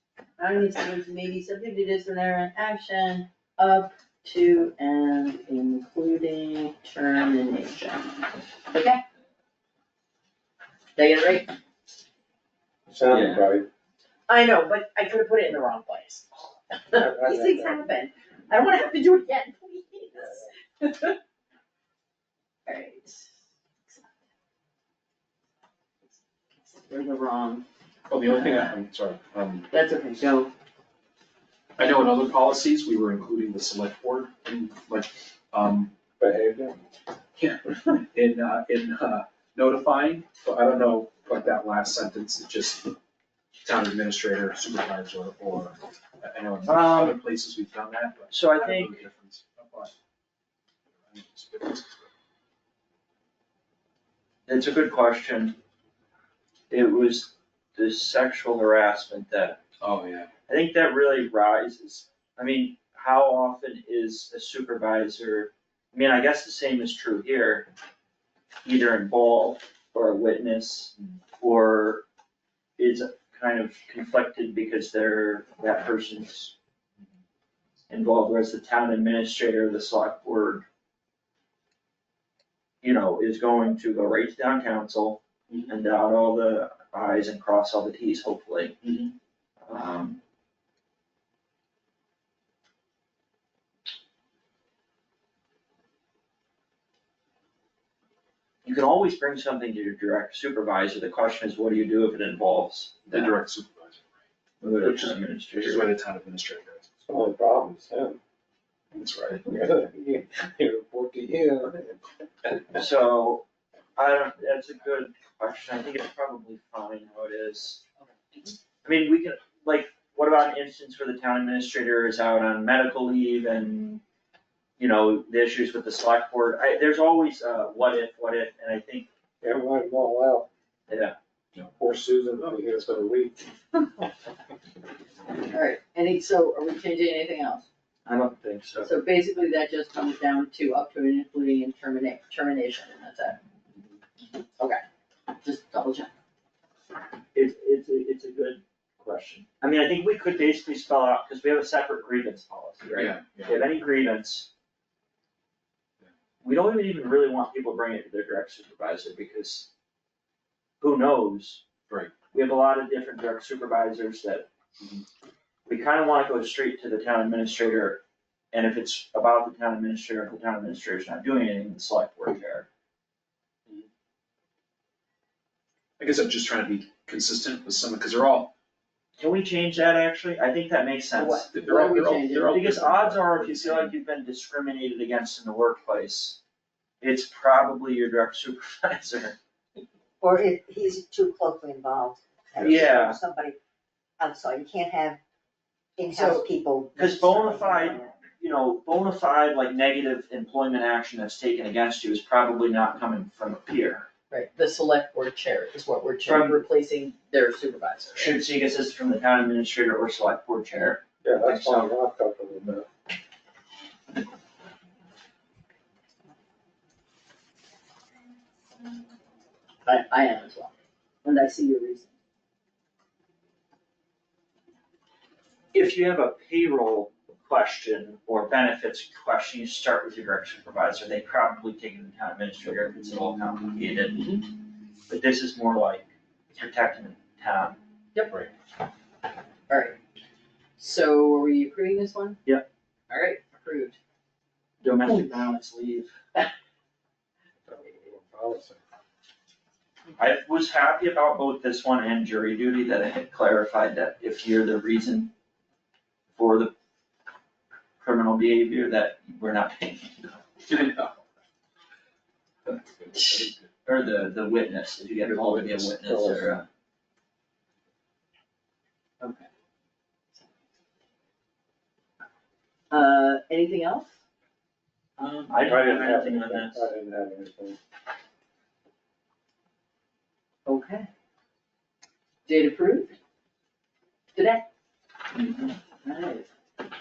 I don't need to maybe subjected is an error in action up to and including termination. Okay? They get it right? Sounded right. I know, but I could have put it in the wrong place. These things happen. I don't wanna have to do it again, please. Alright. We're the wrong, Well, the only thing I, I'm sorry, um, that's okay, go. I know in other policies, we were including the select board in like, um, Behavior. in, uh, in, uh, notifying, but I don't know what that last sentence is just town administrator, supervisor, or, I- I know in other places we've done that, but. Um, So I don't know think- the difference. But- I think it's different. It's a good question. It was the sexual harassment that, Oh, yeah. I think that really rises. I mean, how often is a supervisor, I mean, I guess the same is true here. Either involved or a witness, or is kind of conflicted because they're, that person's involved, whereas the town administrator, the select board, you know, is going to go right to town council Mm-hmm. and dot all the i's and cross all the t's, hopefully. Mhm. Um, You can always bring something to your direct supervisor, the question is, what do you do if it involves The them? direct supervisor, Whether it's Which is- which administrator. is where the town administrator is. It's only problem is him. That's right. You you report to you. So, I don't, that's a good question, I think it's probably fine how it is. I mean, we can, like, what about an instance where the town administrator is out on medical leave and, you know, the issues with the select board, I, there's always, uh, what if, what if, and I think, Yeah, let them all yeah. out. Poor Susan, we get us for a week. Alright, any, so are we changing anything else? I don't think So basically, that just comes down to up to and including and terminate, termination, and that's it. Okay, just double check. It's, it's, a- it's a good question. I mean, I think we could basically spell out, cause we have a separate grievance policy, right? Yeah, If yeah. you have any grievance, we don't even- even really want people bringing it to their direct supervisor, because who knows? Right. We have a lot of different direct supervisors that we kinda wanna go straight to the town administrator, and if it's about the town administrator, if the town administrator's not doing anything, the select board care. I guess I'm just trying to be consistent with some, because they're all, Can we change that actually? I think that makes sense. What? they're all, Why we they're all, change it? they're all. Because different. odds are, if you feel like you've been discriminated against in the workplace, it's probably your direct supervisor. Or if he's too closely involved. and it's Yeah. Somebody, I'm sorry, you can't have in-house people. 'cause bona fide- You know, bona fide, like negative employment action that's taken against you is probably not coming from a peer. Right, the select board chair is what we're changing, replacing their supervisor. Should seek assistance from the town administrator or select board chair. Yeah, that's why I'm not comfortable with that. I, I am as well, and I see your reason. If you have a payroll question or benefits question, you start with your direct supervisor. They probably take it to the town administrator if it's at all complicated. But this is more like protecting the town. Alright, so are we approving this one? Yep. Alright, approved. Domestic violence leave. Policy. I was happy about both this one and jury duty that it had clarified that if you're the reason for the criminal behavior, that we're not paying, or the, the witness, if you get called to be a witness or uh, a. Okay. Uh, anything else? Um, I don't have anything on this. I didn't have anything. Okay. Date approved? Today? Alright.